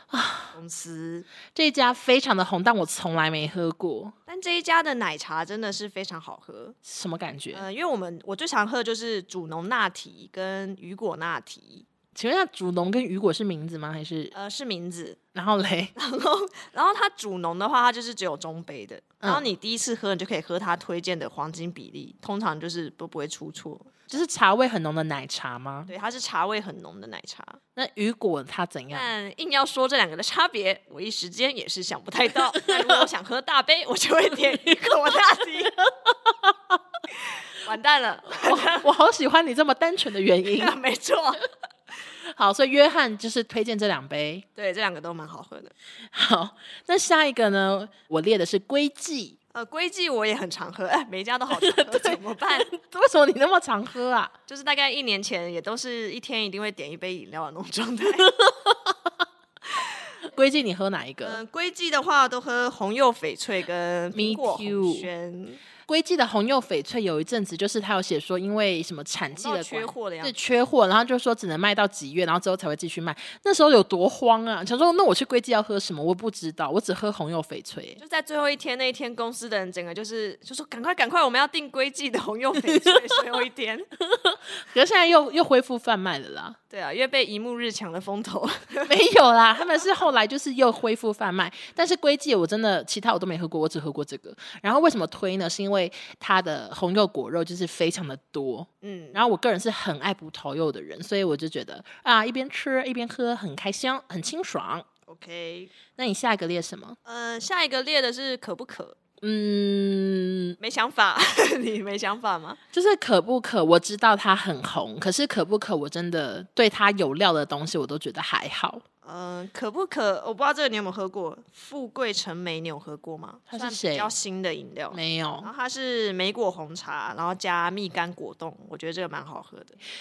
公司，这一家非常的红，但我从来没喝过，但这一家的奶茶真的是非常好喝。什么感觉？呃，因为我们我最常喝就是主浓拿提跟雨果拿提，请问一下，主农跟雨果是名字吗？还是呃是名字。然后嘞？ 然后它主浓的话，它就是只有中杯的。然后嗯你第一次喝，你就可以喝它推荐的黄金比例，通常就是都不会出错。就是茶味很浓的奶茶吗？对，它是茶味很浓的奶茶。那雨果它怎样？但硬要说这两个的差别，我一时间也是想不 太到。但如果我想喝大杯，我就会点一口大提。 完蛋了， 我我好喜欢你这么单纯的原 因。没错，好，所以约翰就是推荐这两杯。对，这两个都蛮好喝的。好，那下一个呢？我列的是龟记。呃，龟记我也很常喝，哎，每一家都好常 喝，怎么办？为什么你那么常喝啊？就是大概一年前，也都是一天一定会点一杯饮料的那种状 态。龟记你喝哪一嗯、个？龟记的话都喝红柚翡翠跟 Me 苹果 too 红轩，龟记的红柚翡翠有一阵子就是他有写说，因为什么产季红的到缺关货的样对子。缺货，然后就说只能卖到几月，然后之后才会继续卖。那时候有多慌啊！想说那我去龟记要喝什么？我不知道，我只喝红柚翡翠。就在最后一天那一天，公司的人整个就是就说赶快赶快，我们要订龟记的红柚翡 翠最后一天。可是现在又又恢复贩卖了 啦，对啊，因为被一幕日抢了风头。没有啦，他们是后来就是又恢复贩卖，但是龟记我真的其他我都没喝过，我只喝过这个。然后为什么推呢？是因为它的红柚果肉就是非常的多，嗯，然后我个人是很爱葡萄柚的人，所以我就觉得啊，一边吃一边喝很开心，很清爽。 OK，那你下一个列什么？呃，下一个列的是可不可？嗯，没想法， 你没想法吗？就是可不可，我知道它很红，可是可不可，我真的对它有料的东西，我都觉得还好。嗯、可不可？我不知道这个你有没有喝过，富贵橙莓，你有喝过吗？它是算谁比较新的饮料。没然有，后它是莓果红茶，然后加蜜柑果冻，我觉得这个蛮好喝的。